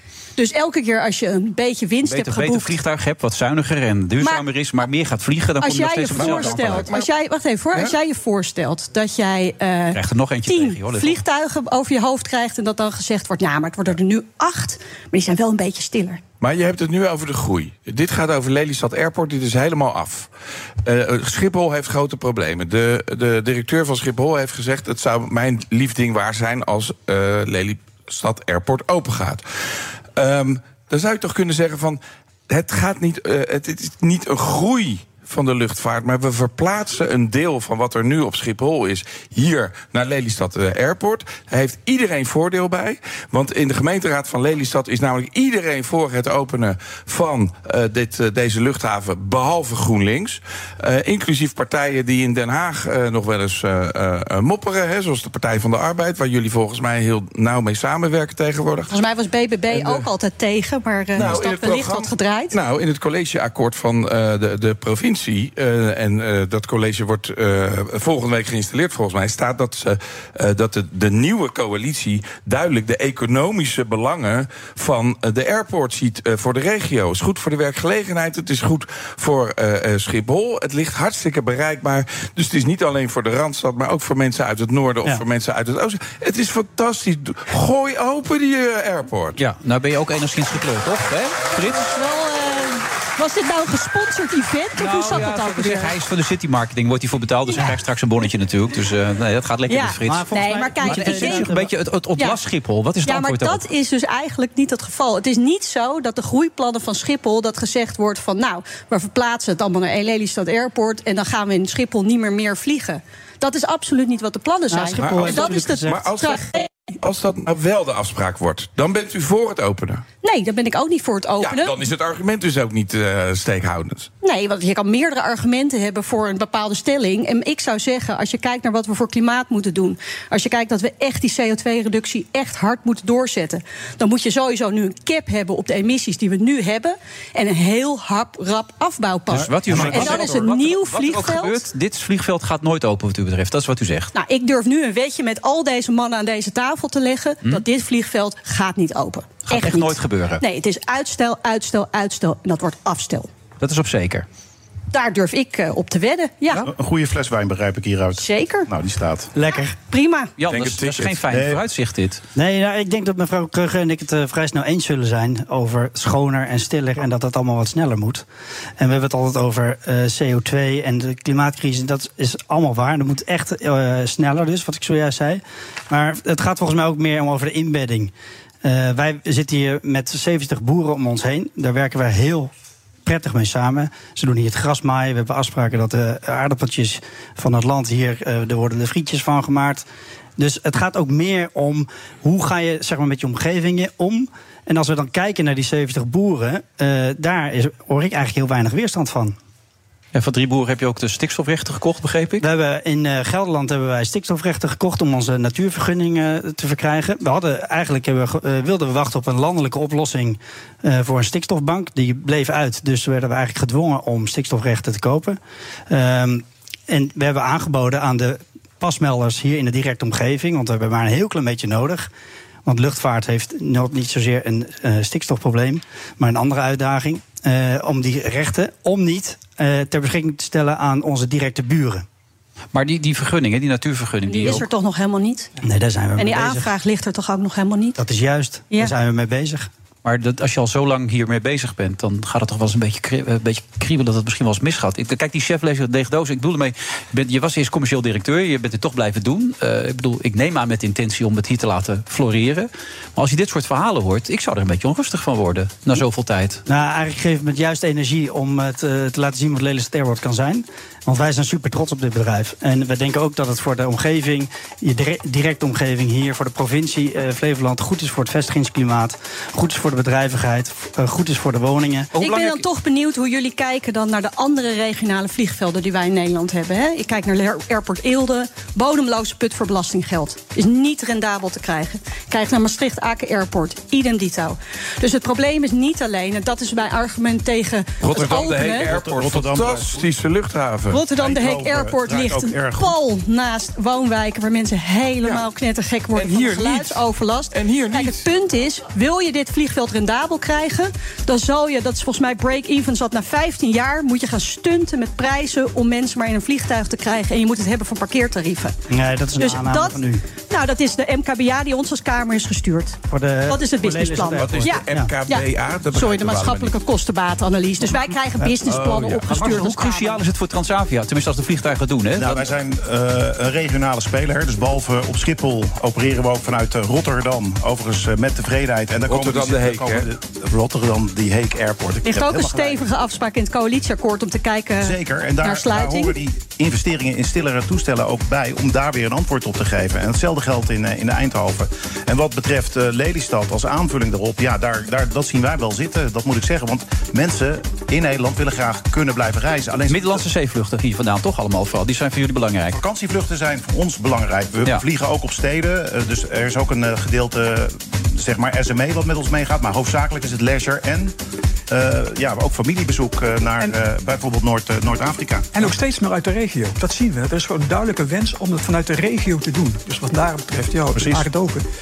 Dus elke keer als je een beetje winst Hmm. beter, hebt geboekt... beter vliegtuig hebt wat zuiniger en duurzamer is, maar meer gaat vliegen, dan Als kom je nog jij je steeds op hetzelfde voorstelt, aantal als jij, wacht even hoor, als jij je voorstelt dat jij eh, Krijg er nog eentje tien tegen, dus- joh, dat is vliegtuigen over je hoofd krijgt en dat dan gezegd wordt, ja, maar het worden er nu acht, maar die zijn wel een beetje stiller. Maar je hebt het nu over de groei. Dit gaat over Lelystad Airport, dit is helemaal af. Eh, Schiphol heeft grote problemen. De, de directeur van Schiphol heeft gezegd... het zou mijn liefding waar zijn als eh, Lelystad Airport opengaat. Ehm, dan zou je toch kunnen zeggen van... het, gaat niet, eh, het is niet een groei van de luchtvaart... maar we verplaatsen een deel van wat er nu op Schiphol is... hier naar Lelystad eh, Airport. Daar heeft iedereen voordeel bij. Want in de gemeenteraad van Lelystad is namelijk iedereen voor het openen... van eh, dit, eh, deze luchthaven, behalve GroenLinks. Eh, inclusief partijen die in Den Haag eh, nog wel eens eh, eh, eh, mopperen... Hè, zoals de Partij van de Arbeid, waar jullie volgens mij heel nauw mee samenwerken tegenwoordig. Volgens mij was BBB ook altijd tegen, maar Nou, eh is in dat het wellicht programma- wat gedraaid? Nou, in het collegeakkoord van eh, de, de provincie. eh, en eh, dat college wordt eh, volgende week geïnstalleerd, volgens mij. Staat dat, ze, eh, dat de, de nieuwe coalitie duidelijk de economische belangen van eh, de airport ziet eh, voor de regio. Het is goed voor de werkgelegenheid. Het is goed voor eh, eh, Schiphol. Het ligt hartstikke bereikbaar. Dus het is niet alleen voor de randstad, maar ook voor mensen uit het noorden of voor mensen uit het oosten. Het is fantastisch. Gooi open die eh, airport. Ja, nou ben je ook enigszins gekleurd, toch? Hè? Frits? Wel, eh, was dit nou een gesponsord event of Nou hoe zat dat ook weer? Hij is van de city marketing, wordt hij voor betaald, dus hij krijgt straks een bonnetje natuurlijk. Dus eh, nee, dat gaat lekker Ja. met Frits. Maar volgens Nee, mij- maar kijk, het ik is denk- natuurlijk een beetje het, het ontlast Ja. Schiphol. Wat is het ja, maar antwoord daarop? dat is dus eigenlijk niet het geval. Het is niet zo dat de groeiplannen van Schiphol dat gezegd wordt van... nou, we verplaatsen het allemaal naar Lelystad Airport... en dan gaan we in Schiphol niet meer meer vliegen. Dat is absoluut niet wat de plannen zijn. Maar En als- dat is de maar als, dat, tra- als dat nou wel de afspraak wordt, dan bent u voor het openen. Nee, daar ben ik ook niet voor het Ja, openen. dan is het argument dus ook niet eh, steekhoudend. Nee, want je kan meerdere argumenten hebben voor een bepaalde stelling. En ik zou zeggen, als je kijkt naar wat we voor klimaat moeten doen... als je kijkt dat we echt die CO2-reductie echt hard moeten doorzetten... dan moet je sowieso nu een cap hebben op de emissies die we nu hebben... en een heel hap, rap afbouwplan. Dus wat u en dan is een nieuw Wat er ook vliegveld... gebeurt, dit vliegveld gaat nooit open wat u betreft. Dat is wat u zegt. Nou, ik durf nu een wetje met al deze mannen aan deze tafel te leggen... Hm? dat dit vliegveld gaat niet open. Gaat echt niet. nooit gebeuren. Nee, het is uitstel, uitstel, uitstel. En dat wordt afstel. Dat is op zeker. Daar durf ik eh, op te wedden. ja. Een goede fles wijn begrijp ik hieruit. Zeker. Nou, die staat. Lekker. Prima. Jan, dat is, dat is geen fijn vooruitzicht dit. Nee, nou, ik denk dat mevrouw Krugge en ik het eh, vrij snel eens zullen zijn over schoner en stiller en dat dat allemaal wat sneller moet. En we hebben het altijd over eh, CO2 en de klimaatcrisis. Dat is allemaal waar. Dat moet echt eh, sneller, dus wat ik zojuist zei. Maar het gaat volgens mij ook meer om over de inbedding. Eh, wij zitten hier met 70 boeren om ons heen. Daar werken wij heel prettig mee samen. Ze doen hier het gras maaien. We hebben afspraken dat de aardappeltjes van het land hier, eh, er worden de frietjes van gemaakt. Dus het gaat ook meer om hoe ga je zeg maar, met je omgevingen om. En als we dan kijken naar die 70 boeren, eh, daar is, hoor ik eigenlijk heel weinig weerstand van. En van drie boeren heb je ook de stikstofrechten gekocht, begreep ik? We hebben in eh, Gelderland hebben wij stikstofrechten gekocht om onze natuurvergunning eh, te verkrijgen. We hadden eigenlijk hebben, we ge- eh, wilden we wachten op een landelijke oplossing eh, voor een stikstofbank. Die bleef uit, dus werden we eigenlijk gedwongen om stikstofrechten te kopen. Ehm, en we hebben aangeboden aan de pasmelders hier in de directe omgeving, want we hebben maar een heel klein beetje nodig. Want luchtvaart heeft nog niet zozeer een eh, stikstofprobleem, maar een andere uitdaging. eh, om die rechten, om niet, eh, ter beschikking te stellen aan onze directe buren. Maar die, die vergunning, hè, die natuurvergunning, die, Die is ook- er toch nog helemaal niet? Nee, daar zijn we En mee die bezig. aanvraag ligt er toch ook nog helemaal niet? Dat is juist. Ja. Daar zijn we mee bezig. Maar dat, als je al zo lang hiermee bezig bent, dan gaat het toch wel eens een beetje, kri- eh, een beetje kriebelen dat het misschien wel eens misgaat. Ik, kijk, die chef leger Deegdoos, ik bedoel ermee, je, bent- je was eerst commercieel directeur, je bent het toch blijven doen. Eh, ik bedoel, ik neem aan met de intentie om het hier te laten floreren. Maar als je dit soort verhalen hoort, ik zou er een beetje onrustig van worden na zoveel tijd. Nou, eigenlijk geeft het me juist energie om het, eh, te laten zien wat Lelystad Airport kan zijn. Want wij zijn super trots op dit bedrijf. En we denken ook dat het voor de omgeving, je dire- directe omgeving hier, voor de provincie eh, Flevoland, goed is voor het vestigingsklimaat, goed is voor de bedrijvigheid, eh, goed is voor de woningen. ik ben dan toch benieuwd hoe jullie kijken dan naar de andere regionale vliegvelden die wij in Nederland hebben. Hè? Ik kijk naar Leer- Airport Eelde, bodemloze put voor belastinggeld. Is niet rendabel te krijgen. Kijk naar Maastricht Aken Airport, idem dito. Dus het probleem is niet alleen, en dat is mijn argument tegen het Rotterdam de openen. Heek Airport, Rotterdam- fantastische luchthaven. Rotterdam de Heek eh, Airport ligt een pal naast woonwijken waar mensen helemaal knettergek worden van de geluidsoverlast. En hier Kijk, het punt is, wil je dit vliegveld rendabel krijgen, dan zal je, dat is volgens mij break-even zat na 15 jaar, moet je gaan stunten met prijzen om mensen maar in een vliegtuig te krijgen en je moet het hebben van parkeertarieven. Nee, dat is een Dus aanname dat- van u. Nou, dat is de MKBA die ons als Kamer is gestuurd. Voor de- dat is het voor Lelystad businessplan. Airport. Wat is de MKBA? Dat begrijp ik Sorry, de wel maatschappelijke kostenbaatanalyse. Dus wij krijgen businessplannen Oh, ja. Maar opgestuurd. Marcel, hoe cruciaal is het voor Transavia? Tenminste, als de vliegtuigen doen, hè? Nou, wij zijn eh, een regionale speler. Dus behalve op Schiphol opereren we ook vanuit eh, Rotterdam. Overigens eh, met tevredenheid. En daar Rotterdam komen dus de daar Heek, komen de- Rotterdam de Heek Airport. Ik Er ligt heb ook een helemaal gelijk. stevige afspraak in het coalitieakkoord om te kijken Zeker, en daar, naar daar sluiting. horen die investeringen in stillere toestellen ook bij... om daar weer een antwoord op te geven. En hetzelfde geldt in, eh, in Eindhoven. En wat betreft eh, Lelystad als aanvulling daarop... ja, daar, daar, dat zien wij wel zitten, dat moet ik zeggen. Want mensen in Nederland willen graag kunnen blijven reizen. Alleen Middellandse zeevluchten hier vandaan toch allemaal vooral. Die zijn voor jullie belangrijk. Vakantievluchten zijn voor ons belangrijk. We Ja. vliegen ook op steden, eh, dus er is ook een eh, gedeelte... Zeg maar SME wat met ons meegaat, maar hoofdzakelijk is het leisure en eh, ja, ook familiebezoek eh, naar eh, bijvoorbeeld Noord, eh, Noord-Afrika. En ook steeds meer uit de regio. Dat zien we. Er is gewoon een duidelijke wens om dat vanuit de regio te doen. Dus wat daar betreft, ja, Precies. maak het open.